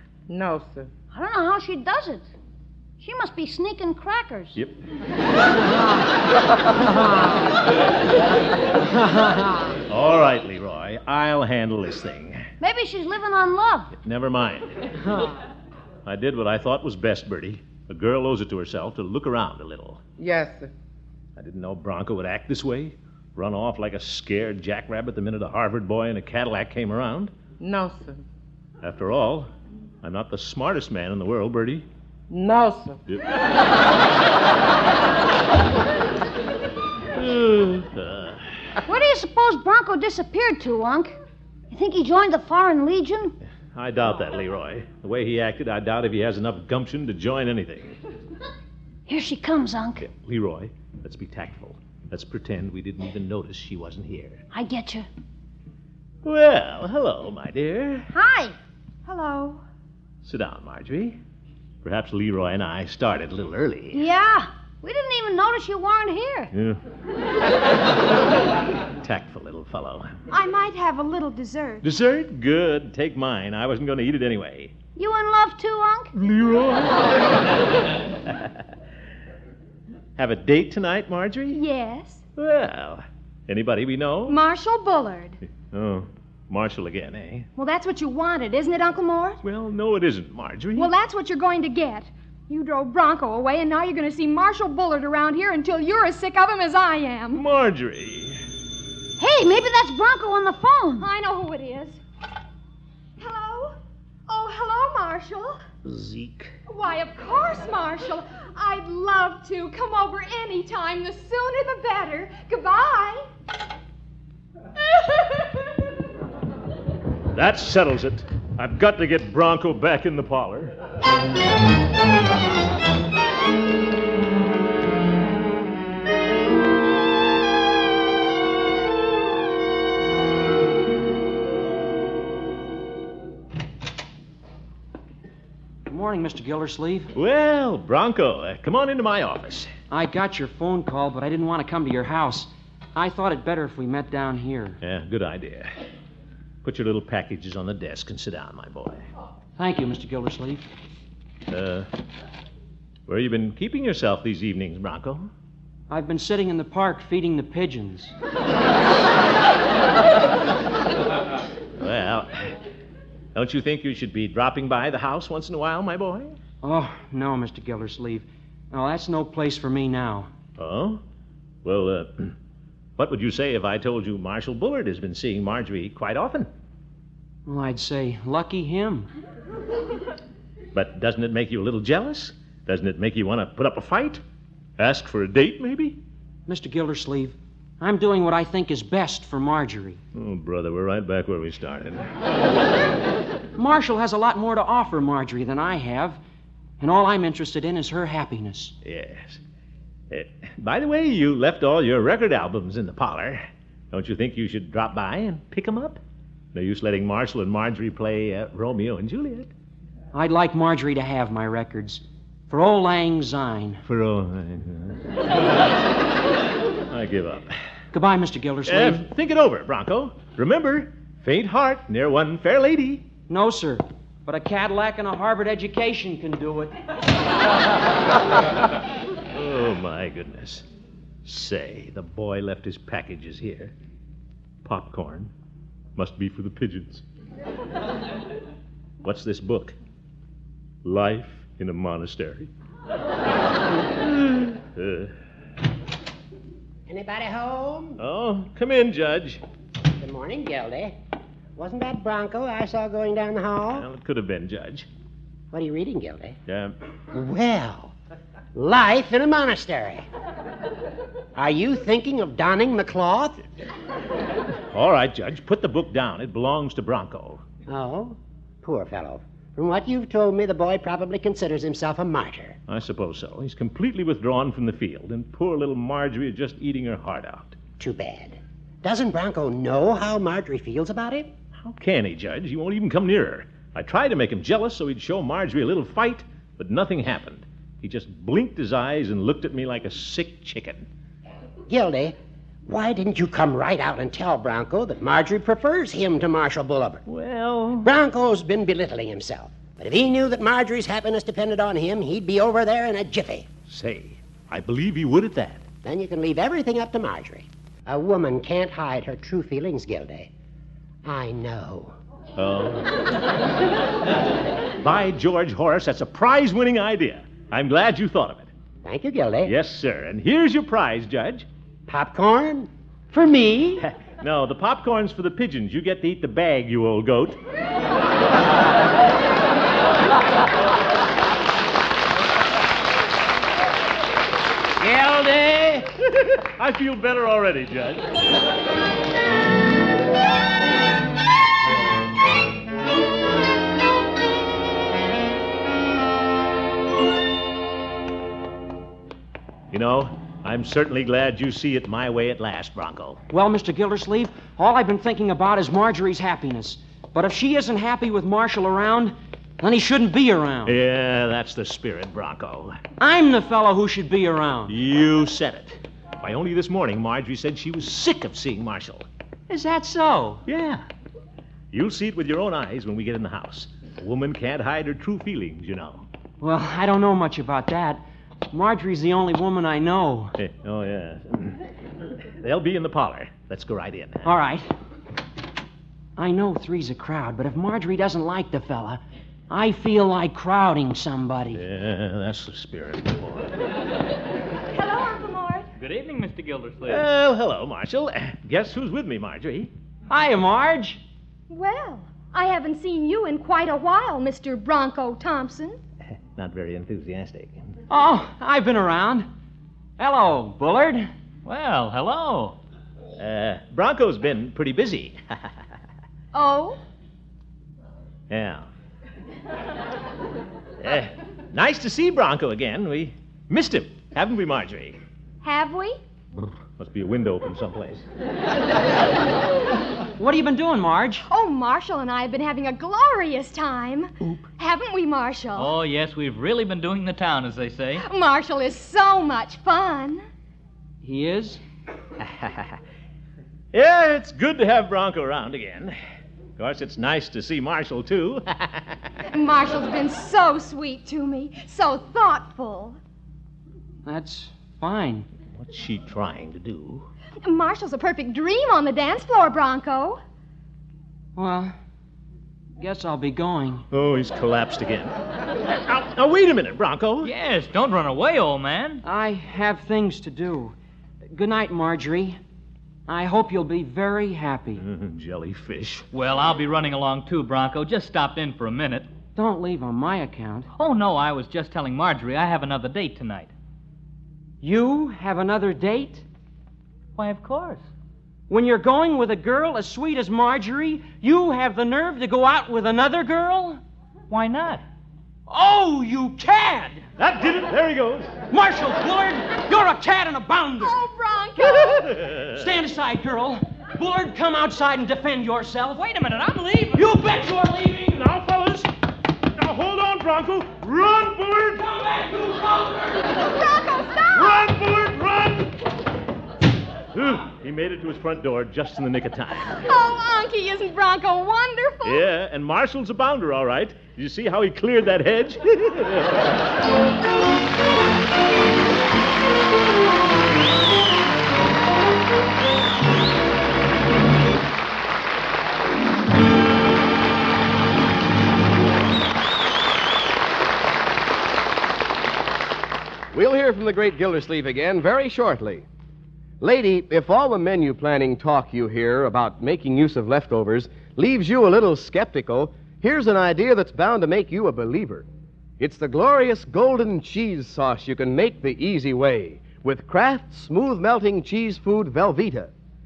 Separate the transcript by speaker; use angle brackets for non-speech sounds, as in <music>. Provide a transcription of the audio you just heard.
Speaker 1: No, sir.
Speaker 2: I don't know how she does it. She must be sneaking crackers.
Speaker 3: Yep. All right, Leroy, I'll handle this thing.
Speaker 2: Maybe she's living on love.
Speaker 3: Never mind. I did what I thought was best, Bertie. A girl owes it to herself to look around a little.
Speaker 1: Yes, sir.
Speaker 3: I didn't know Bronco would act this way. Run off like a scared jackrabbit the minute a Harvard boy in a Cadillac came around.
Speaker 1: No, sir.
Speaker 3: After all, I'm not the smartest man in the world, Bertie. <sighs>
Speaker 1: No, sir.
Speaker 3: Uh,
Speaker 2: Where do you suppose Bronco disappeared to, Unc? You think he joined the Foreign Legion?
Speaker 3: I doubt that, Leroy. The way he acted, I doubt if he has enough gumption to join anything.
Speaker 2: Here she comes, Unc.
Speaker 3: Leroy, let's be tactful. Let's pretend we didn't even notice she wasn't here.
Speaker 2: I get you.
Speaker 3: Well, hello, my dear.
Speaker 2: Hi.
Speaker 4: Hello.
Speaker 3: Sit down, Marjorie. Perhaps Leroy and I started a little early. <laughs>
Speaker 2: Yeah, we didn't even notice you weren't here.
Speaker 3: Yeah. Tactful little fellow.
Speaker 4: I might have a little dessert.
Speaker 3: Dessert? Good. Take mine. I wasn't going to eat it anyway.
Speaker 2: You in love too, Unc?
Speaker 3: Have a date tonight, Marjorie?
Speaker 4: Yes.
Speaker 3: Well, anybody we know?
Speaker 4: Marshall Bullard.
Speaker 3: Oh, Marshall again, eh?
Speaker 4: Well, that's what you wanted, isn't it, Uncle Mort?
Speaker 3: Well, no, it isn't, Marjorie.
Speaker 4: Well, that's what you're going to get. You drove Bronco away, and now you're going to see Marshall Bullard around here until you're as sick of him as I am.
Speaker 3: Marjorie.
Speaker 2: Hey, maybe that's Bronco on the phone.
Speaker 4: I know who it is. Hello? Oh, hello, Marshall.
Speaker 5: Zeke.
Speaker 4: Why, of course, Marshall. I'd love to. Come over any time. The sooner the better. Goodbye.
Speaker 3: That settles it. I've got to get Bronco back in the parlor.
Speaker 6: Good morning, Mr. Gildersleeve.
Speaker 3: Well, Bronco, uh, come on into my office.
Speaker 6: I got your phone call, but I didn't want to come to your house. I thought it better if we met down here.
Speaker 3: Yeah, good idea. Put your little packages on the desk and sit down, my boy.
Speaker 6: Thank you, Mr. Gildersleeve.
Speaker 3: Uh, where you been keeping yourself these evenings, Bronco?
Speaker 6: I've been sitting in the park feeding the pigeons.
Speaker 3: Well, don't you think you should be dropping by the house once in a while, my boy?
Speaker 6: Oh, no, Mr. Gildersleeve. No, that's no place for me now.
Speaker 3: Oh? Well, uh, <clears throat> what would you say if I told you Marshall Bullard has been seeing Marjorie quite often?
Speaker 6: Well, I'd say lucky him.
Speaker 3: But doesn't it make you a little jealous? Doesn't it make you want to put up a fight? Ask for a date, maybe?
Speaker 6: Mr. Gildersleeve, I'm doing what I think is best for Marjorie.
Speaker 3: Oh, brother, we're right back where we started.
Speaker 6: Marshall has a lot more to offer Marjorie than I have, and all I'm interested in is her happiness.
Speaker 3: Yes. Eh, by the way, you left all your record albums in the parlor. Don't you think you should drop by and pick 'em up? No use letting Marshall and Marjorie play uh, Romeo and Juliet.
Speaker 6: I'd like Marjorie to have my records. For old Lang Syne.
Speaker 3: For all I, <laughs> I give up.
Speaker 6: Goodbye, Mr. Gildersleeve.
Speaker 3: Uh, think it over, Bronco. Remember, faint heart near one fair lady.
Speaker 6: No, sir. But a Cadillac and a Harvard education can do it.
Speaker 3: Oh, my goodness. Say, the boy left his packages here. Popcorn. Must be for the pigeons. What's this book? Life in a Monastery. Uh,
Speaker 7: Anybody home?
Speaker 3: oh, come in, Judge.
Speaker 7: Good morning, Gildy. Wasn't that Bronco I saw going down the hall?
Speaker 3: Well, it could have been, Judge.
Speaker 7: What are you reading, Gildy?
Speaker 3: Um,
Speaker 7: Well, life in a monastery. Are you thinking of donning the cloth?
Speaker 3: all right, Judge, put the book down. It belongs to Bronco.
Speaker 7: Oh, poor fellow. From what you've told me, the boy probably considers himself a martyr.
Speaker 3: I suppose so. He's completely withdrawn from the field, and poor little Marjorie is just eating her heart out.
Speaker 7: Too bad. Doesn't Bronco know how Marjorie feels about him?
Speaker 3: How can he, Judge? He won't even come near her. I tried to make him jealous so he'd show Marjorie a little fight, but nothing happened. He just blinked his eyes and looked at me like a sick chicken.
Speaker 7: Gildy, why didn't you come right out and tell Bronco that Marjorie prefers him to Marshal Bulliver?
Speaker 3: Well,
Speaker 7: Bronco's been belittling himself. But if he knew that Marjorie's happiness depended on him, he'd be over there in a jiffy.
Speaker 3: say, I believe he would at that.
Speaker 7: Then you can leave everything up to Marjorie. A woman can't hide her true feelings, Gildy. I know.
Speaker 3: Oh. <laughs> By George Horace, that's a prize winning idea. I'm glad you thought of it.
Speaker 7: Thank you, Gildy.
Speaker 3: Yes, sir. And here's your prize, Judge.
Speaker 7: Popcorn? For me?
Speaker 3: No, the popcorn's for the pigeons. You get to eat the bag, you old goat.
Speaker 7: Gildy!
Speaker 3: <laughs> I feel better already, Judge. You know, I'm certainly glad you see it my way at last, Bronco.
Speaker 6: <laughs> Well, Mr. Gildersleeve, all I've been thinking about is Marjorie's happiness. But if she isn't happy with Marshall around, then he shouldn't be around.
Speaker 3: Yeah, that's the spirit, Bronco.
Speaker 6: I'm the fellow who should be around.
Speaker 3: You said it. Why, only this morning, Marjorie said she was sick of seeing Marshall.
Speaker 6: Is that so?
Speaker 3: Yeah. You'll see it with your own eyes when we get in the house. A woman can't hide her true feelings, you know.
Speaker 6: Well, I don't know much about that. Marjorie's the only woman I know.
Speaker 3: Eh, Oh, yeah. Mm. They'll be in the parlor. Let's go right in.
Speaker 6: All right. I know three's a crowd, but if Marjorie doesn't like the fella, I feel like crowding somebody.
Speaker 3: Yeah, that's the spirit.
Speaker 4: Hello, Uncle Mort.
Speaker 8: Good evening, Mr. Gildersleeve.
Speaker 3: Well, hello, Marshall. Guess who's with me, Marjorie?
Speaker 6: Hiya, Marge.
Speaker 4: Well, I haven't seen you in quite a while, Mr. Bronco Thompson.
Speaker 3: Not very enthusiastic.
Speaker 6: Oh, I've been around. Hello, Bullard.
Speaker 8: Well, hello.
Speaker 3: Uh, Bronco's been pretty busy. <laughs>
Speaker 4: Oh?
Speaker 3: yeah. Eh, nice to see Bronco again. We missed him, haven't we, Marjorie?
Speaker 4: Have we?
Speaker 3: Must be a window open someplace.
Speaker 6: What have you been doing, Marge?
Speaker 4: Oh, Marshall and I have been having a glorious time. Haven't we, Marshall?
Speaker 8: Oh, yes, we've really been doing the town, as they say. <laughs>
Speaker 4: Marshall is so much fun.
Speaker 6: He is?
Speaker 3: Yeah, it's good to have Bronco around again. Of course, it's nice to see Marshall, too.
Speaker 4: Marshall's been so sweet to me, so thoughtful.
Speaker 6: <laughs> That's fine.
Speaker 3: What's she trying to do?
Speaker 4: Marshall's a perfect dream on the dance floor, Bronco.
Speaker 6: Well, guess I'll be going.
Speaker 3: Oh, he's collapsed again. Now, now, wait a minute, Bronco.
Speaker 8: Yes, don't run away, old man.
Speaker 6: I have things to do. Good night, Marjorie. I hope you'll be very happy.
Speaker 3: Mm-hmm, Jellyfish.
Speaker 8: Well, I'll be running along too, Bronco. Just stopped in for a minute.
Speaker 6: Don't leave on my account.
Speaker 8: Oh, no, I was just telling Marjorie I have another date tonight.
Speaker 6: You have another date?
Speaker 8: Why, of course.
Speaker 6: When you're going with a girl as sweet as Marjorie, you have the nerve to go out with another girl?
Speaker 8: Why not?
Speaker 6: Oh, you cad!
Speaker 3: That did it. There he goes. <laughs>
Speaker 6: Marshall Bullard, you're a cad and a bounder!
Speaker 4: Oh, <laughs> Bronco!
Speaker 6: Stand aside, girl. Bullard, come outside and defend yourself.
Speaker 8: Wait a minute, I'm leaving.
Speaker 6: You bet you're leaving!
Speaker 3: Now, fellas. Now, hold on Bronco! Run, Bullard! Come back, you Bronco, stop! Run, Bullard, run! Whew, he made it to his front door just in the nick of time.
Speaker 4: Oh, Unky, isn't Bronco wonderful?
Speaker 3: Yeah, and Marshall's a bounder, all right. Did you see how he cleared that hedge? <laughs>
Speaker 9: We'll hear from the great Gildersleeve again very shortly. Lady, if all the menu planning talk you hear about making use of leftovers leaves you a little skeptical, here's an idea that's bound to make you a believer. It's the glorious golden cheese sauce you can make the easy way with Kraft's smooth melting cheese food Velveeta.